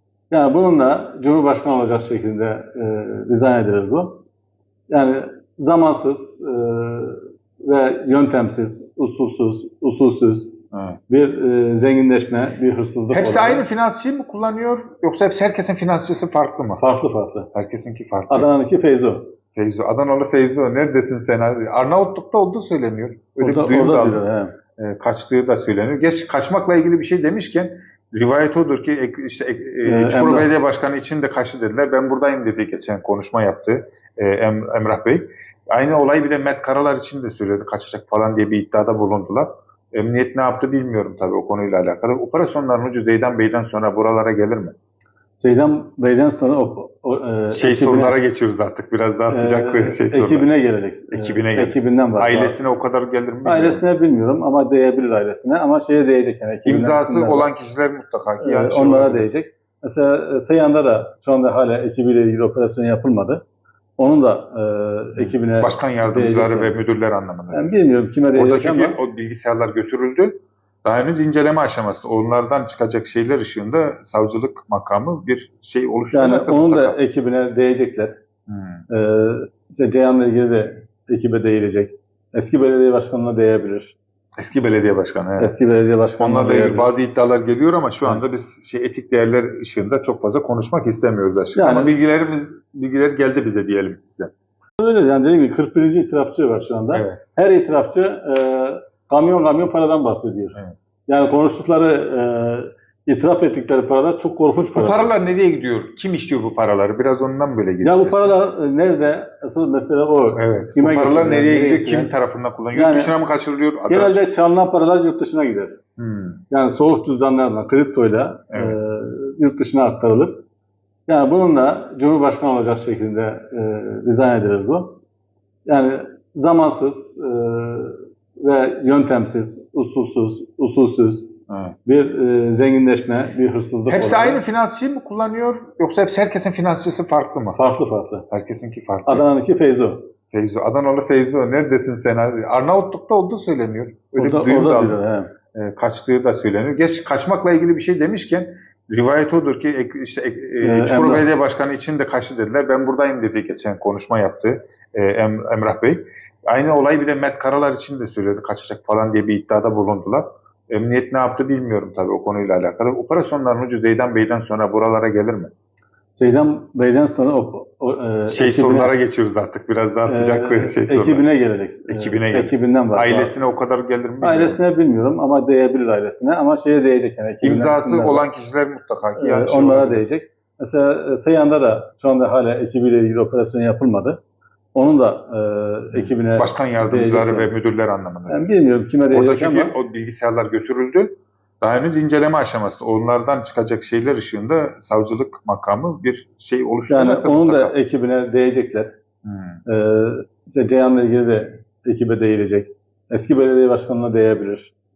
Yani bununla Cumhurbaşkanı olacak şekilde e, dizayn edilir bu. Yani zamansız e, ve yöntemsiz, usulsüz, usulsüz Evet. bir e, zenginleşme, bir hırsızlık Hepsi olarak aynı finansçıyı mı kullanıyor? Yoksa hepsi herkesin finansçısı farklı mı? farklı farklı. Herkesinki farklı. Adana'nınki Feyzo. Feyzo, Adanalı Feyzo neredesin sen? Arnavutluk'ta olduğu söyleniyor. Öyle Orada, bir duyum da aldım. diyor. he. E, kaçtığı da söyleniyor. Geç kaçmakla ilgili bir şey demişken rivayet odur ki işte e, Ee, Çukurova Emrah. Belediye Başkanı için de kaçtı dediler. Ben buradayım dedi geçen konuşma yaptı e, Em- Emrah Bey. Aynı olayı bir de Mert Karalar için de söyledi. Kaçacak falan diye bir iddiada bulundular. Emniyet ne yaptı bilmiyorum tabii o konuyla alakalı. Operasyonların ucu Zeydan Bey'den sonra buralara gelir mi? Zeydan Bey'den sonra o, o e, Şey ekibine- sorulara geçiyoruz artık. Biraz daha sıcak e, şey sorular. ekibine gelecek. E, Ekibine gelecek. Ekibinden var. Ailesine o kadar gelir mi? bilmiyorum. Ailesine bilmiyorum ama değebilir ailesine ama şeye değecek yani. İmzası olan kişiler mutlaka ki da, yani e, şey onlara olabilir. değecek. Mesela e, Seyhan'da da şu anda hala ekibiyle ilgili operasyon yapılmadı. Onun da e, ekibine Başkan yardımcıları ve yani. müdürler anlamında. Ben bilmiyorum kime Orada değecek çünkü ama o bilgisayarlar götürüldü. Daha henüz inceleme aşaması. Onlardan çıkacak şeyler ışığında savcılık makamı bir şey yani oluşturacaktır onun da ekibine değecekler. Hmm. E, işte Ceyhan'la ilgili de ekibe değilecek. Eski belediye başkanına değebilir. Eski belediye başkanı. Evet. Eski belediye başkanına Onlarla ilgili bazı iddialar geliyor ama şu anda biz şey etik değerler ışığında çok fazla konuşmak istemiyoruz açıkçası. Yani- Ama bilgilerimiz bilgiler geldi bize diyelim size. Öyle yani dediğim gibi 41. itirafçı var şu anda. Evet. Her itirafçı e, kamyon kamyon paradan bahsediyor. Evet. Yani konuştukları, e, itiraf ettikleri paralar çok korkunç Bu paralar. paralar nereye gidiyor? Kim istiyor bu paraları? Biraz ondan böyle ya geçeceğiz. bu paralar e, nerede? Asıl mesele o. Evet. Kime bu paralar gidiyor, nereye gidiyor? Kim tarafından kullanıyor? Yani- Yurt dışına mı kaçırılıyor? Adam- Genelde çalınan paralar yurt dışına gider. Hmm. Yani soğuk cüzdanlarla, kriptoyla Evet. e, yurt dışına aktarılır. Yani bununla Cumhurbaşkanı olacak şekilde e, dizayn edilir bu. Yani zamansız e, ve yöntemsiz, usulsüz, usulsüz Evet. bir e, zenginleşme, bir hırsızlık Hepsi olarak aynı finansçıyı mı kullanıyor? Yoksa hepsi herkesin finansçısı farklı mı? farklı farklı. Herkesinki farklı. Adana'nınki Feyzo. Feyzo, Adanalı Feyzo neredesin sen? Arnavutluk'ta olduğu söyleniyor. Öyle Orada, bir duyum da orada aldım. diyor. He. E, kaçtığı da söyleniyor. Geç kaçmakla ilgili bir şey demişken rivayet odur ki işte e, Ee, Çukurova. Belediye Başkanı için de kaçtı dediler. Ben buradayım dedi geçen konuşma yaptı e, Em- Emrah Bey. Aynı olayı bir de Mert Karalar için de söyledi. Kaçacak falan diye bir iddiada bulundular. Emniyet ne yaptı bilmiyorum tabii o konuyla alakalı. Operasyonların ucu Zeydan Bey'den sonra buralara gelir mi? Zeydan Bey'den sonra o, o e, Şey ekibine- sorulara geçiyoruz artık. Biraz daha sıcak e, şey sorular. ekibine gelecek. E, Ekibine gelecek. Ekibinden var. Ailesine o kadar gelir mi? bilmiyorum. Ailesine bilmiyorum ama değebilir ailesine ama şeye değecek yani. İmzası arasında var. olan kişiler mutlaka ki yani şey onlara olabilir. değecek. Mesela e, Seyhan'da da şu anda hala ekibiyle ilgili operasyon yapılmadı. Onun da e, ekibine Başkan yardımcıları ve yani. müdürler anlamında. ben bilmiyorum kime Orada değecek çünkü ama o bilgisayarlar götürüldü. Daha henüz inceleme aşaması. Onlardan çıkacak şeyler ışığında savcılık makamı bir şey yani oluşturacaktır. onun da mutlaka. ekibine değecekler. Hmm. Ee, işte Ceyhan'la ilgili de ekibe değilecek. Eski belediye başkanına değebilir.